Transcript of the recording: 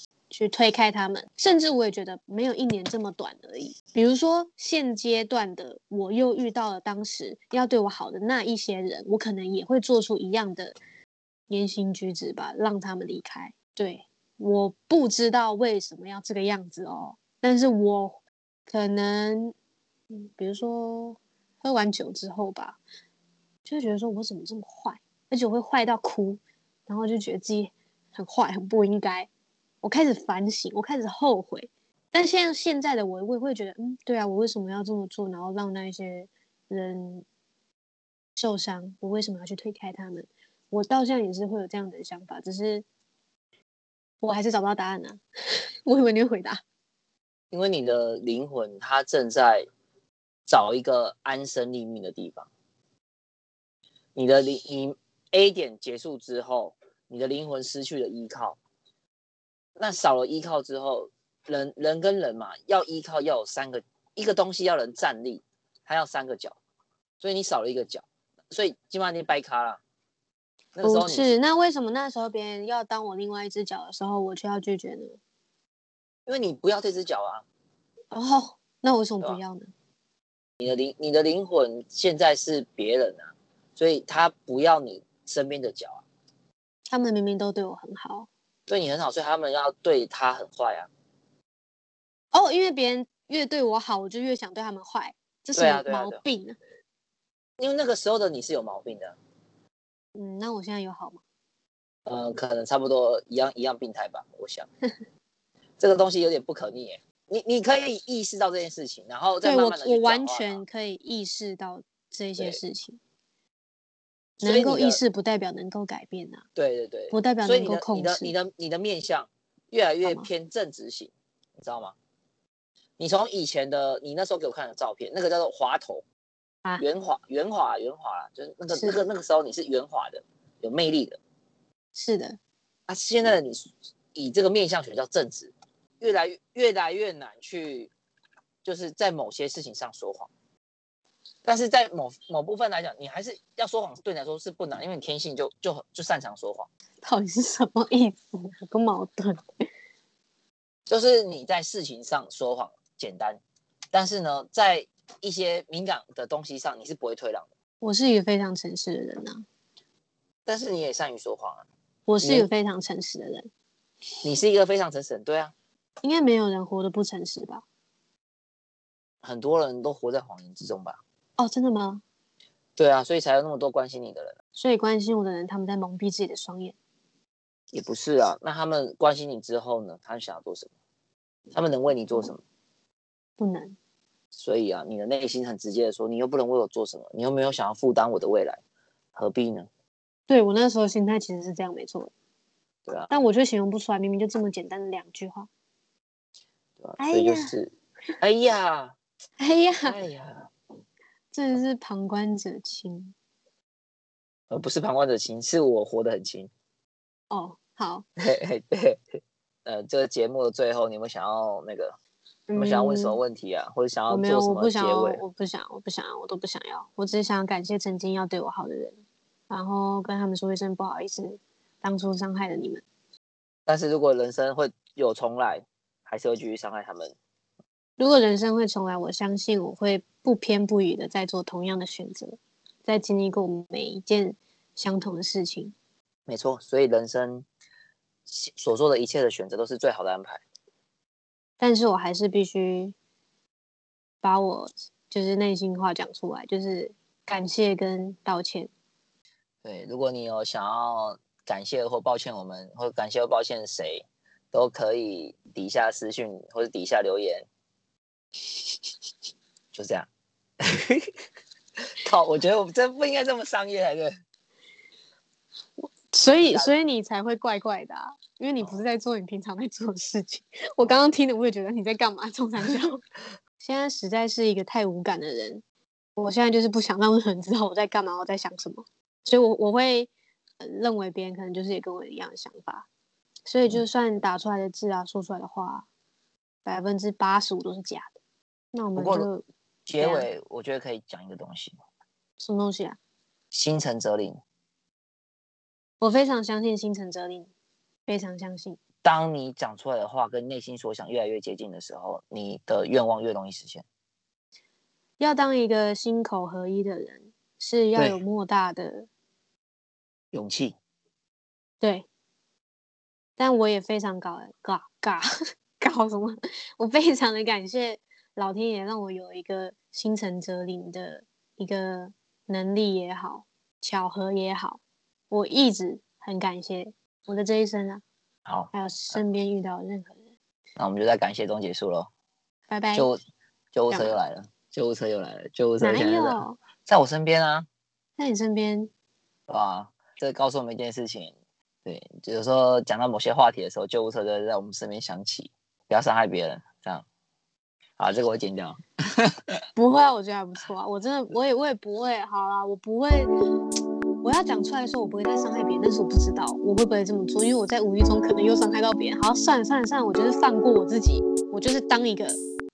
去推开他们，甚至我也觉得没有一年这么短而已。比如说现阶段的我又遇到了当时要对我好的那一些人，我可能也会做出一样的言行举止吧，让他们离开。对，我不知道为什么要这个样子哦，但是我可能，嗯比如说喝完酒之后吧，就会觉得说我怎么这么坏，而且我会坏到哭，然后就觉得自己很坏，很不应该。我开始反省，我开始后悔。但现在现在的我，我也会觉得，嗯，对啊，我为什么要这么做？然后让那一些人受伤，我为什么要去推开他们？我到现在也是会有这样的想法，只是我还是找不到答案呢、啊。 我以为你会回答，因为你的灵魂它正在找一个安身立命的地方。你的灵，你 A 点结束之后，你的灵魂失去了依靠，那少了依靠之后，人人跟人嘛，要依靠要有三个，一个东西要能站立，它要三个角，所以你少了一个角，所以基本上你掰咖了。那个时候不你哦是？那为什么那时候别人要当我另外一只脚的时候，我却要拒绝呢？因为你不要这只脚啊，哦，那我为什么对不啊要呢？你的灵，你的灵魂现在是别人啊，所以他不要你身边的脚啊，他们明明都对我很好，对你很好，所以他们要对他很坏啊。哦，因为别人越对我好，我就越想对他们坏，这是对啊我对啊毛对啊病、啊因为那个时候的你是有毛病的，嗯，那我现在有好吗？呃，可能差不多一样一样病态吧，我想。 这个东西有点不可逆、欸，你你可以意识到这件事情，然后再对慢我慢的，我完全可以意识到这些对事情，所以能你够的意识不代表能够改变啊，对对对，不代表所以能你够的你控的制。你的你的面相越来越好吗偏正直型，你知道吗？你从以前的你那时候给我看的照片，那个叫做滑头啊圆滑圆滑圆滑啦，就是那个是那个那个时候你是圆滑的，有魅力的是的，啊。现在的嗯你以这个面相学叫正直，越来越越来越难去，就是在某些事情上说谎。但是在某某部分来讲，你还是要说谎，对你来说是不难，因为你天性就就很就擅长说谎。到底是什么意思啊？有个矛盾。就是你在事情上说谎简单，但是呢，在一些敏感的东西上你是不会退让的，我是一个非常诚实的人呐、啊，但是你也善于说谎啊，我是一个你非常诚实的人，你是一个非常诚实的人，对啊，应该没有人活得不诚实吧？很多人都活在谎言之中吧？哦，真的吗？对啊，所以才有那么多关心你的人。啊所以关心我的人，他们在蒙蔽自己的双眼。也不是啊，那他们关心你之后呢？他们想要做什么？他们能为你做什么？不能，所以啊，你的内心很直接的说，你又不能为我做什么，你又没有想要负担我的未来，何必呢？对我那时候心态其实是这样，没错。对啊，但我却形容不出来，明明就这么简单的两句话。 对啊，哎所以就呀是，哎呀，哎呀，哎呀，真的是旁观者清。呃，不是旁观者清，是我活得很清。 哦，好，嘿嘿对，呃，这个节目的最后，你们想要那个，你们想要问什么嗯问题啊？或者想要我没做有，什我么不结想要，尾？我不想，我不想，我都不想要。我只是想感谢曾经要对我好的人，然后跟他们说一声不好意思，当初伤害了你们。但是如果人生会有重来，还是会继续伤害他们。如果人生会重来，我相信我会不偏不倚的再做同样的选择，再经历过每一件相同的事情。没错，所以人生所做的一切的选择都是最好的安排。但是我还是必须把我就是内心话讲出来，就是感谢跟道歉。对，如果你有想要感谢或抱歉我们，或感谢或抱歉谁，都可以底下私讯或者底下留言。就这样。靠，我觉得我们真不应该这么商业，对。所以，了所以你才会怪怪的、啊，因为你不是在做你平常在做的事情。我刚刚听的，我也觉得你在干嘛，中山笑。现在实在是一个太无感的人，我现在就是不想让任何人知道我在干嘛，我在想什么，所以我我会、呃认为别人可能就是也跟我一样的想法，所以就算打出来的字啊，说出来的话啊，百分之八十五都是假的。那我们过就结对啊尾我觉得可以讲一个东西，什么东西啊？心诚则灵。我非常相信心诚则灵，非常相信。当你讲出来的话跟内心所想越来越接近的时候，你的愿望越容易实现。要当一个心口合一的人，是要对有莫大的勇气，对。但我也非常搞搞搞 搞什么？我非常的感谢老天爷让我有一个心诚则灵的一个能力也好，巧合也好，我一直很感谢我的这一生啊，好，还有身边遇到的任何人。那我们就在感谢中结束喽。拜拜。救救护哎干车嘛又来了，救护车又来了，救护车哪现在在有？在我身边啊，在你身边对吧？这告诉我们一件事情，对，有时候讲到某些话题的时候，救护车就会在我们身边响起，不要伤害别人，这样。好，这个我会剪掉。不会啊，我觉得还不错啊。我真的，我也我也不会，好啦，我不会。我要讲出来说，我不会再伤害别人，但是我不知道我会不会这么做，因为我在无意中可能又伤害到别人。好，算了算了算了，我就是放过我自己，我就是当一个，